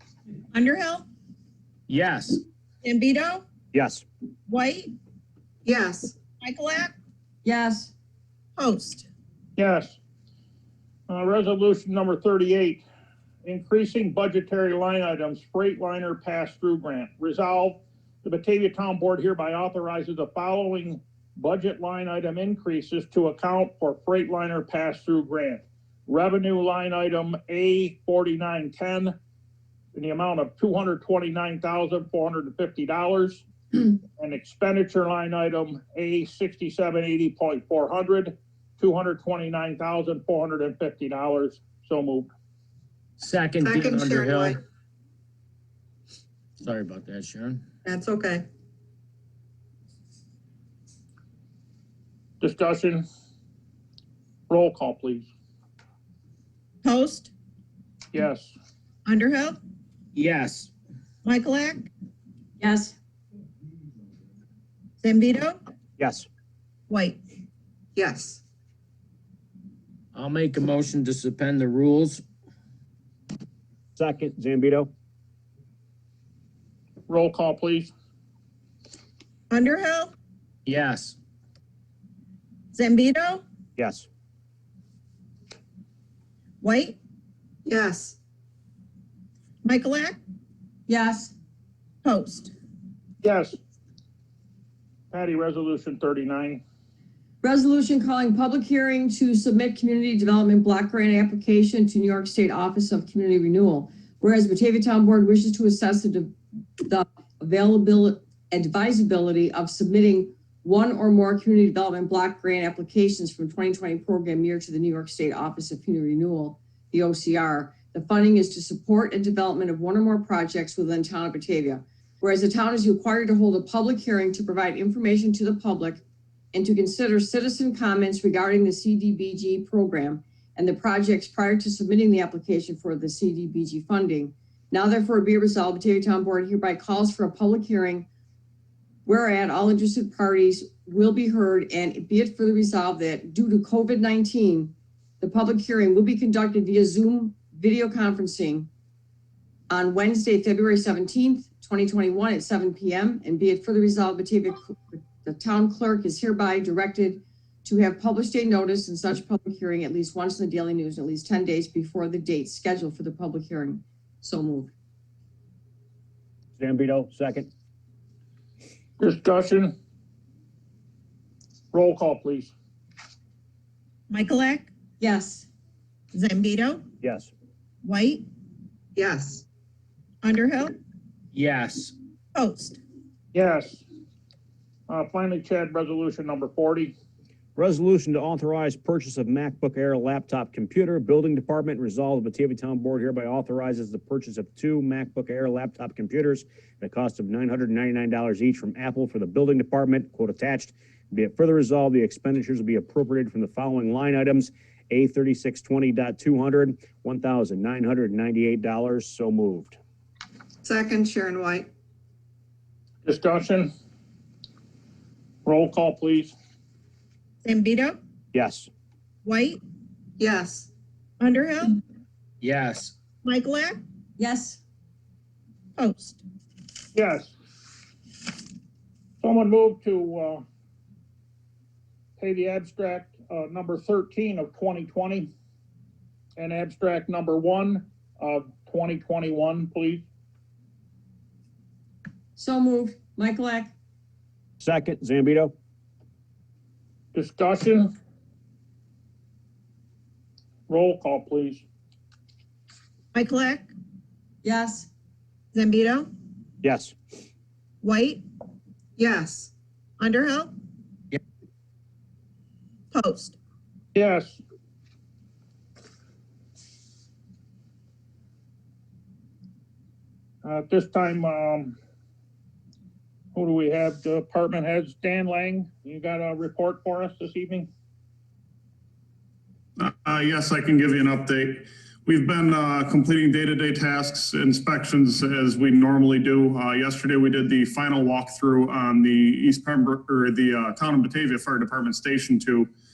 Underhill, Yes. Zambito, Yes. White, Yes. Michaelak, Yes. Host. Yes. Uh, resolution number thirty-eight, increasing budgetary line items, Freightliner pass-through grant. Resolve, the Batavia Town Board hereby authorizes the following budget line item increases to account for Freightliner pass-through grant. Revenue line item A forty-nine-ten in the amount of two hundred twenty-nine thousand, four hundred and fifty dollars. And expenditure line item A sixty-seven eighty point four hundred two hundred twenty-nine thousand, four hundred and fifty dollars. So moved. Second, Dean Second, Sharon Underhill. White. Sorry about that, Sharon. That's okay. Discussion. Roll call, please. Host, Yes. Underhill, Yes. Michaelak, Yes. Zambito, Yes. White. Yes. I'll make a motion to suspend the rules. Second, Zambito? Roll call, please. Underhill, Yes. Zambito, Yes. White, Yes. Michaelak, Yes. Host. Yes. Patty, resolution thirty-nine. Resolution calling public hearing to submit community development block grant application to New York State Office of Community Renewal. Whereas Batavia Town Board wishes to assess the de- the availability, advisability of submitting one or more community development block grant applications from 2020 program year to the New York State Office of Community Renewal, the OCR. The funding is to support and development of one or more projects within town of Batavia. Whereas the town is required to hold a public hearing to provide information to the public and to consider citizen comments regarding the CDBG program and the projects prior to submitting the application for the CDBG funding. Now therefore be it resolved, Batavia Town Board hereby calls for a public hearing whereat all interested parties will be heard and be it further resolved that due to COVID-19, the public hearing will be conducted via Zoom video conferencing on Wednesday, February 17th, 2021 at 7 p.m. And be it further resolved, Batavia the town clerk is hereby directed to have published a notice in such public hearing at least once in the Daily News, and at least ten days before the date scheduled for the public hearing. So moved. Zambito, second? Discussion. Roll call, please. Michaelak, Yes. Zambito, Yes. White, Yes. Underhill, Yes. Host. Yes. Uh, finally, Chad, resolution number forty. Resolution to authorize purchase of MacBook Air laptop computer. Building Department resolved, the Batavia Town Board hereby authorizes the purchase of two MacBook Air laptop computers at a cost of $999 each from Apple for the Building Department, quote attached. Be it further resolved, the expenditures will be appropriated from the following line items. A thirty-six twenty dot two hundred, one thousand nine hundred ninety-eight dollars. So moved. Second, Sharon White. Discussion. Roll call, please. Zambito, Yes. White, Yes. Underhill, Yes. Michaelak, Yes. Host. Yes. Someone move to, uh, pay the abstract, uh, number thirteen of twenty twenty and abstract number one of twenty twenty-one, please. So moved. Michaelak? Second, Zambito? Discussion? Roll call, please. Michaelak, Yes. Zambito, Yes. White, Yes. Underhill? Yeah. Host. Yes. Uh, At this time, um, who do we have? The Department heads, Dan Lang, you got a report for us this evening? Uh, yes, I can give you an update. We've been, uh, completing day-to-day tasks, inspections as we normally do. Uh, yesterday, we did the final walkthrough on the East Pembroke, or the, uh, Town of Batavia Fire Department Station Two.